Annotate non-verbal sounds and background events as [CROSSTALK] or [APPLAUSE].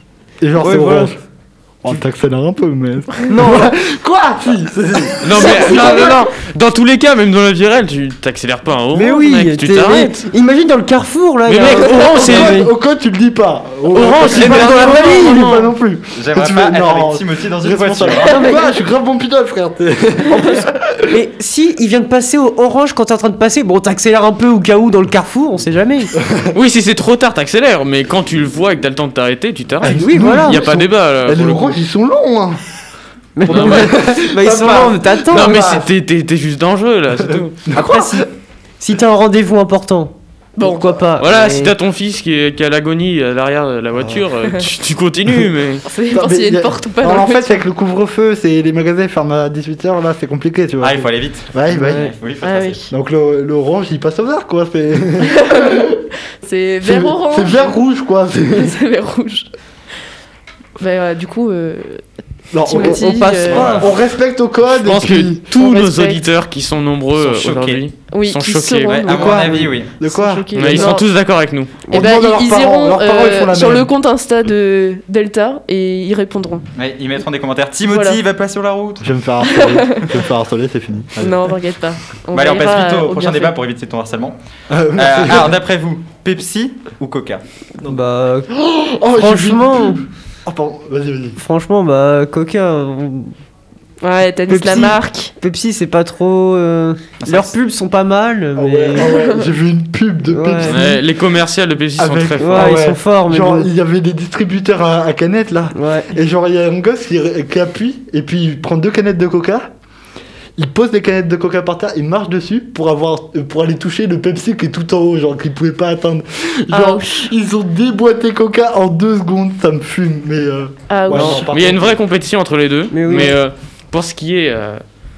et genre Ouais, c'est voilà. orange. On t'accélère un peu, mais. Non, Quoi Si, si, si. Non, mais non, non, non. Dans tous les cas, même dans la vie réelle, tu t'accélères pas un haut. mais oui, mec, tu t'es- t'arrêtes. Imagine dans le carrefour là. Mais il y a- mec, [LAUGHS] orange, Au c'est. code- Au code, tu le dis pas. Au- Orange, au code, c'est tu le dis bien pas dans la vraie vie, Tu le dis non. pas non plus. J'aimerais Tu pas veux- être non. avec Timothy dans une voiture. Responsable. Quoi, je suis grave bon pilote, frère. t'es- Mais si il vient de passer au orange quand t'es en train de passer, bon t'accélères un peu au cas où dans le carrefour, on sait jamais. Oui, si c'est trop tard, t'accélères. Mais quand tu le vois et que t'as le temps de t'arrêter, tu Ah, t'arrêtes. oui, voilà. Il Ils a pas sont- débat là. Eh, pour Les le coup. oranges, ils sont longs. hein. Mais Non, mais- [LAUGHS] bah, ils sont là, Ah, mais t'attends. non, mais bah. c'est- t'es- t'es t'es juste dangereux là, c'est tout. Après, si, si t'as un rendez-vous important, Bon. pourquoi pas. Voilà, mais- si t'as ton fils qui est, qui est à l'agonie à l'arrière de la voiture, Ah. euh, tu, tu continues, mais. ça dépend Non, s'il y mais a une y a- porte ou pas. Alors, dans en le fait, métro. avec le couvre-feu, c'est les magasins ferment à 18h, là, c'est compliqué, tu vois. Ah, il faut aller vite. Ouais, ouais. Oui, faut Ah tracer. oui. Donc le- l'orange, il passe au vert, quoi. C'est C'est c'est- vert orange. c'est vert rouge, quoi. c'est- [LAUGHS] C'est vert rouge. Bah, euh, du coup, euh, Non, on, Timothy, on passe euh, pas. on respecte au code. Je pense et puis- que tous nos respecte. auditeurs qui sont nombreux Sont euh, aujourd'hui, oui, Ils sont qui choqués, seront, ouais. donc, À De mon Ah, quoi avis, oui. De sont quoi choqués. mais ils sont Non. tous d'accord avec nous. On Eh ben, demande à leurs ils parents, iront euh, leurs parents, ils font la sur même. le compte Insta de Delta et ils répondront. Ouais, ils mettront des commentaires. Timothy Voilà. va pas sur la route. Je vais me faire harceler. je vais me faire harceler, c'est fini. Allez. Non, t'inquiète pas. bah, allez, on verra, passe vite euh, au prochain bienfait. débat pour éviter ton [LAUGHS] harcèlement. Euh, Euh, merci. alors, d'après vous, Pepsi ou Coca Bah, Oh, j'ai vu une franchement, pub. Oh, pardon, vas-y, vas-y. franchement, bah, Coca. on- Ouais, Tanis Pepsi. Lamarck. Pepsi, c'est pas trop. euh, Ah, ça, Leurs c'est- pubs sont pas mal, Ah mais. ouais, ah ouais, J'ai vu une pub de Ouais. Pepsi. Ouais, les commerciales de Pepsi sont Avec- très Ouais, forts. Ah ils ouais. sont forts, mais. Genre, bon. il y avait des distributeurs à, à canettes là. Ouais. Et genre, il y a un gosse qui, qui appuie et puis il prend deux canettes de coca. Il pose des canettes de coca par terre, il marche dessus pour, avoir, euh, pour aller toucher le Pepsi qui est tout en haut, genre qu'il pouvait pas atteindre. Ah, Genre, ils ont déboîté coca en deux secondes, ça me fume. Mais euh, Ah ouais, oui. non, par Mais il y a une contre, vraie compétition entre les deux. Mais Mais, oui. euh, pour ce qui est euh,